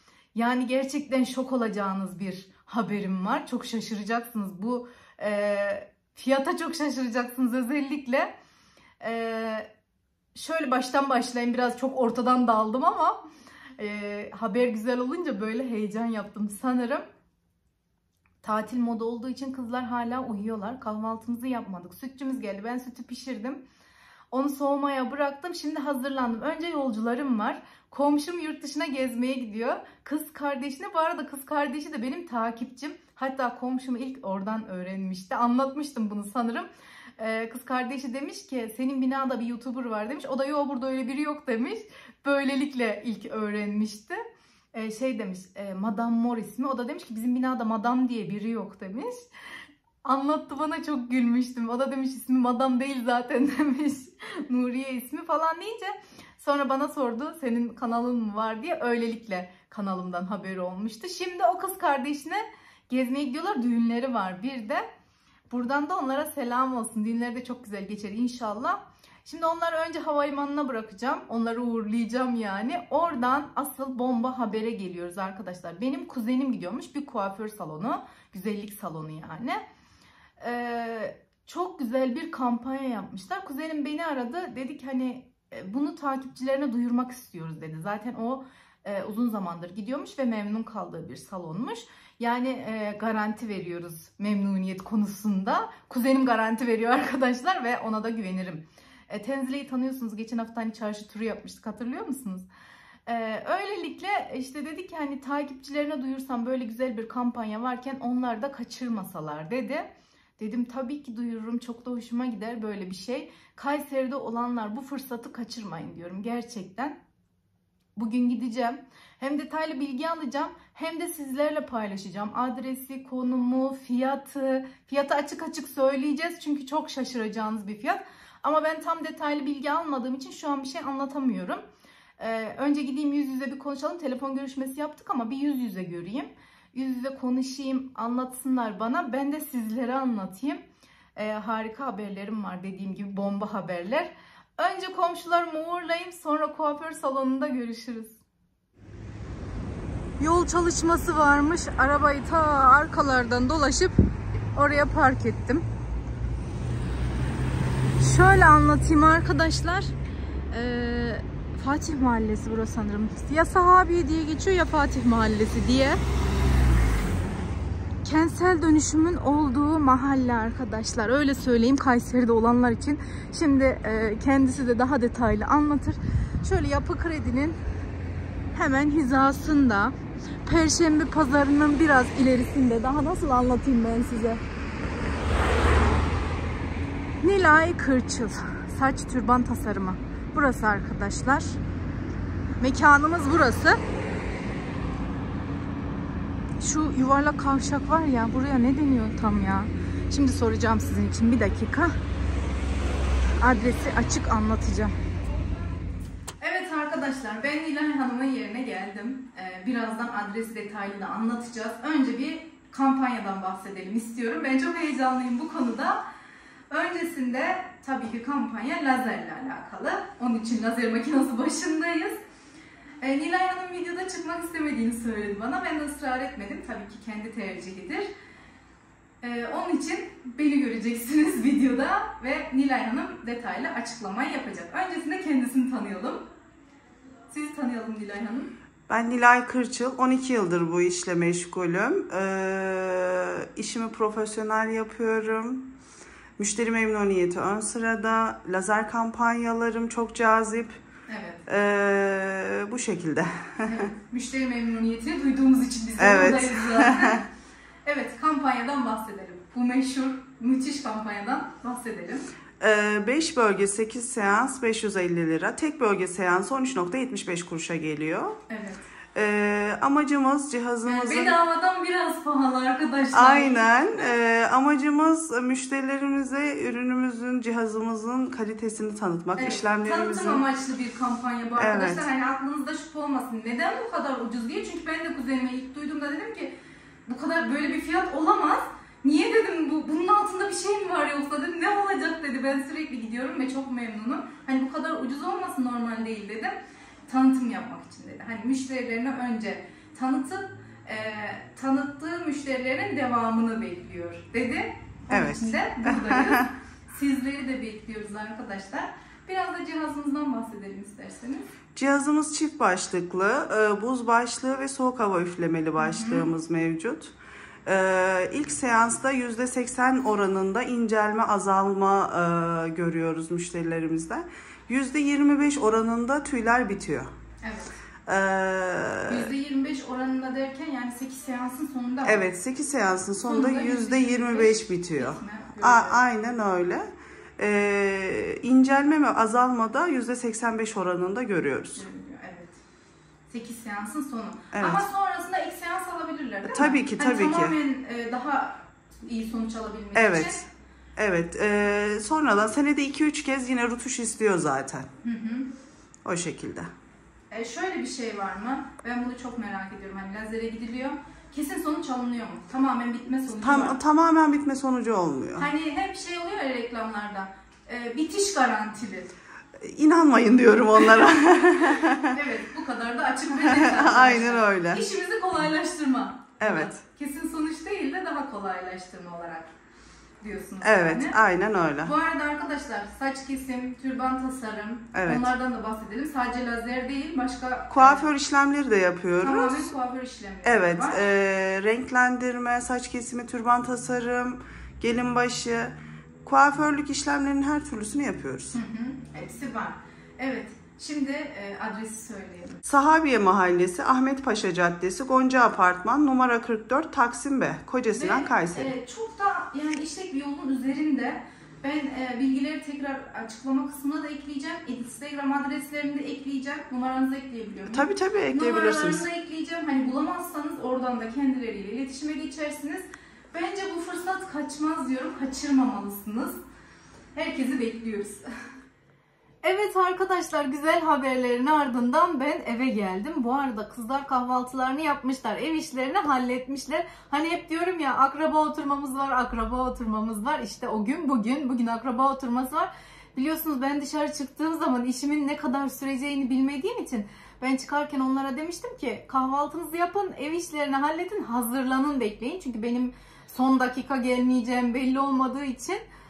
Yani gerçekten şok olacağınız bir haberim var. Çok şaşıracaksınız. Bu e, fiyata çok şaşıracaksınız özellikle. E, şöyle baştan başlayayım biraz çok ortadan daldım ama e, haber güzel olunca böyle heyecan yaptım sanırım. Tatil modu olduğu için kızlar hala uyuyorlar. Kahvaltımızı yapmadık. Sütçümüz geldi. Ben sütü pişirdim. Onu soğumaya bıraktım. Şimdi hazırlandım. Önce yolcularım var. Komşum yurt dışına gezmeye gidiyor. Kız kardeşine bu arada kız kardeşi de benim takipçim. Hatta komşumu ilk oradan öğrenmişti. Anlatmıştım bunu sanırım. Ee, kız kardeşi demiş ki senin binada bir YouTuber var demiş. O da yok burada öyle biri yok demiş. Böylelikle ilk öğrenmişti. Ee, şey demiş e, Madame Mor ismi. O da demiş ki bizim binada Madame diye biri yok demiş. Anlattı bana çok gülmüştüm. O da demiş ismi Madame değil zaten demiş. Nuriye ismi falan deyince sonra bana sordu senin kanalın mı var diye. Öylelikle kanalımdan haberi olmuştu. Şimdi o kız kardeşine gezmeye gidiyorlar. Düğünleri var bir de. Buradan da onlara selam olsun. Düğünleri de çok güzel geçer inşallah. Şimdi onları önce havalimanına bırakacağım. Onları uğurlayacağım yani. Oradan asıl bomba habere geliyoruz arkadaşlar. Benim kuzenim gidiyormuş bir kuaför salonu. Güzellik salonu yani. Ee, çok güzel bir kampanya yapmışlar. Kuzenim beni aradı. Dedik hani e, bunu takipçilerine duyurmak istiyoruz dedi. Zaten o e, uzun zamandır gidiyormuş ve memnun kaldığı bir salonmuş. Yani e, garanti veriyoruz memnuniyet konusunda. Kuzenim garanti veriyor arkadaşlar ve ona da güvenirim. E, Tenzile'yi tanıyorsunuz. Geçen hafta hani çarşı turu yapmıştık hatırlıyor musunuz? E, öylelikle işte dedik ki hani takipçilerine duyursam böyle güzel bir kampanya varken onlar da kaçırmasalar dedi. Dedim tabii ki duyururum. Çok da hoşuma gider böyle bir şey. Kayseri'de olanlar bu fırsatı kaçırmayın diyorum gerçekten. Bugün gideceğim. Hem detaylı bilgi alacağım hem de sizlerle paylaşacağım. Adresi, konumu, fiyatı. Fiyatı açık açık söyleyeceğiz çünkü çok şaşıracağınız bir fiyat. Ama ben tam detaylı bilgi almadığım için şu an bir şey anlatamıyorum. Ee, önce gideyim yüz yüze bir konuşalım. Telefon görüşmesi yaptık ama bir yüz yüze göreyim. Yüz yüze konuşayım, anlatsınlar bana. Ben de sizlere anlatayım. Ee, harika haberlerim var dediğim gibi bomba haberler. Önce komşularımı uğurlayayım sonra kuaför salonunda görüşürüz. Yol çalışması varmış. Arabayı ta arkalardan dolaşıp oraya park ettim. Şöyle anlatayım arkadaşlar. Ee, Fatih Mahallesi burası sanırım. Ya Sahabiye diye geçiyor ya Fatih Mahallesi diye. Kentsel dönüşümün olduğu mahalle arkadaşlar. Öyle söyleyeyim Kayseri'de olanlar için. Şimdi e, kendisi de daha detaylı anlatır. Şöyle yapı kredinin hemen hizasında. Perşembe pazarının biraz ilerisinde. Daha nasıl anlatayım ben size? Nilay Kırçıl. Saç türban tasarımı. Burası arkadaşlar. Mekanımız burası. Şu yuvarlak kavşak var ya buraya ne deniyor tam ya? Şimdi soracağım sizin için bir dakika. Adresi açık anlatacağım. Evet arkadaşlar ben Nilay Hanım'ın yerine geldim. Ee, birazdan adres detaylı da anlatacağız. Önce bir kampanyadan bahsedelim istiyorum. Ben çok heyecanlıyım bu konuda. Öncesinde tabii ki kampanya lazerle alakalı. Onun için lazer makinesi başındayız. E, Nilay Hanım videoda çıkmak istemediğini söyledi bana. Ben ısrar etmedim. Tabii ki kendi tercihidir. E, onun için beni göreceksiniz videoda ve Nilay Hanım detaylı açıklamayı yapacak. Öncesinde kendisini tanıyalım. Sizi tanıyalım Nilay Hanım. Ben Nilay Kırçıl. 12 yıldır bu işle meşgulüm. Ee, işimi profesyonel yapıyorum. Müşteri memnuniyeti ön sırada. Lazer kampanyalarım çok cazip. Evet. Ee, bu şekilde. evet. Müşteri memnuniyetini duyduğumuz için biz de Evet. zaten. evet kampanyadan bahsedelim. Bu meşhur, müthiş kampanyadan bahsedelim. 5 bölge 8 seans 550 lira. Tek bölge seansı 13.75 kuruşa geliyor. Evet. Ee, amacımız Yani cihazımızın... bedavadan biraz pahalı arkadaşlar. Aynen. Ee, amacımız müşterilerimize ürünümüzün, cihazımızın kalitesini tanıtmak, Evet, işlemlerimizin... Tanıtım amaçlı bir kampanya bu Evet. arkadaşlar. Hani aklınızda şüphe olmasın. Neden bu kadar ucuz diye. Çünkü ben de kuzenime ilk duyduğumda dedim ki bu kadar böyle bir fiyat olamaz. Niye dedim bu bunun altında bir şey mi var yoksa dedim ne olacak dedi. Ben sürekli gidiyorum ve çok memnunum. Hani bu kadar ucuz olması normal değil dedim. Tanıtım yapmak için dedi. Hani müşterilerine önce tanıtıp e, tanıttığı müşterilerin devamını bekliyor dedi. Onun Evet. için de buradayız. Sizleri de bekliyoruz arkadaşlar. Biraz da cihazımızdan bahsedelim isterseniz. Cihazımız çift başlıklı, e, buz başlığı ve soğuk hava üflemeli başlığımız mevcut. E, İlk seansta %80 oranında incelme, azalma e, görüyoruz müşterilerimizde. %25 oranında tüyler bitiyor. Evet. E, %25 oranında derken yani 8 seansın sonunda mı? Evet 8 seansın sonunda Sonunda %25 bitiyor. Bitme A- aynen öyle. E, incelme ve azalmada %85 oranında görüyoruz. Evet. 8 seansın sonu. Evet. Ama sonrasında ilk seans alabilirler değil mi? Tabii ki, Hani tabii ki. Tamamen e, daha iyi sonuç alabilmek için. Evet. E, sonradan senede 2-3 kez yine rutuş istiyor zaten. Hı hı. O şekilde. E, şöyle bir şey var mı? Ben bunu çok merak ediyorum. Hani lazere gidiliyor. Kesin sonuç alınıyor mu? Tamamen bitme sonucu var. Tam, tamamen bitme sonucu olmuyor. Hani hep şey oluyor ya reklamlarda. E, bitiş garantili. İnanmayın diyorum onlara. evet bu kadar da açık ve net. Aynen öyle. İşimizi kolaylaştırma. Evet. Kesin sonuç değil de daha kolaylaştırma olarak diyorsunuz. Evet, yani. aynen öyle. Bu arada arkadaşlar saç kesim, türban tasarım Evet. onlardan da bahsedelim. Sadece lazer değil başka Kuaför işlemleri de yapıyoruz. tamamen kuaför işlemleri Evet, var. e, renklendirme, saç kesimi, türban tasarım, gelin başı, kuaförlük işlemlerinin her türlüsünü yapıyoruz. Hı hı, hepsi var. Evet. Şimdi e, adresi söyleyelim. Sahabiye Mahallesi, Ahmet Paşa Caddesi, Gonca Apartman, numara 44, Taksim B, Kocasinan, Ve, Kayseri. e, çok da yani işlek bir yolun üzerinde. Ben e, bilgileri tekrar açıklama kısmına da ekleyeceğim. Instagram adreslerini de ekleyeceğim. Numaranızı ekleyebiliyorum. Tabii tabii ekleyebilirsiniz. Numaralarını ekleyeceğim. Hani bulamazsanız oradan da kendileriyle iletişime geçersiniz. Bence bu fırsat kaçmaz diyorum. Kaçırmamalısınız. Herkesi bekliyoruz. Evet arkadaşlar güzel haberlerin ardından ben eve geldim. Bu arada kızlar kahvaltılarını yapmışlar. Ev işlerini halletmişler. Hani hep diyorum ya akraba oturmamız var, akraba oturmamız var. İşte o gün bugün, bugün akraba oturması var. Biliyorsunuz ben dışarı çıktığım zaman işimin ne kadar süreceğini bilmediğim için ben çıkarken onlara demiştim ki kahvaltınızı yapın, ev işlerini halledin, hazırlanın bekleyin. Çünkü benim son dakika gelmeyeceğim belli olmadığı için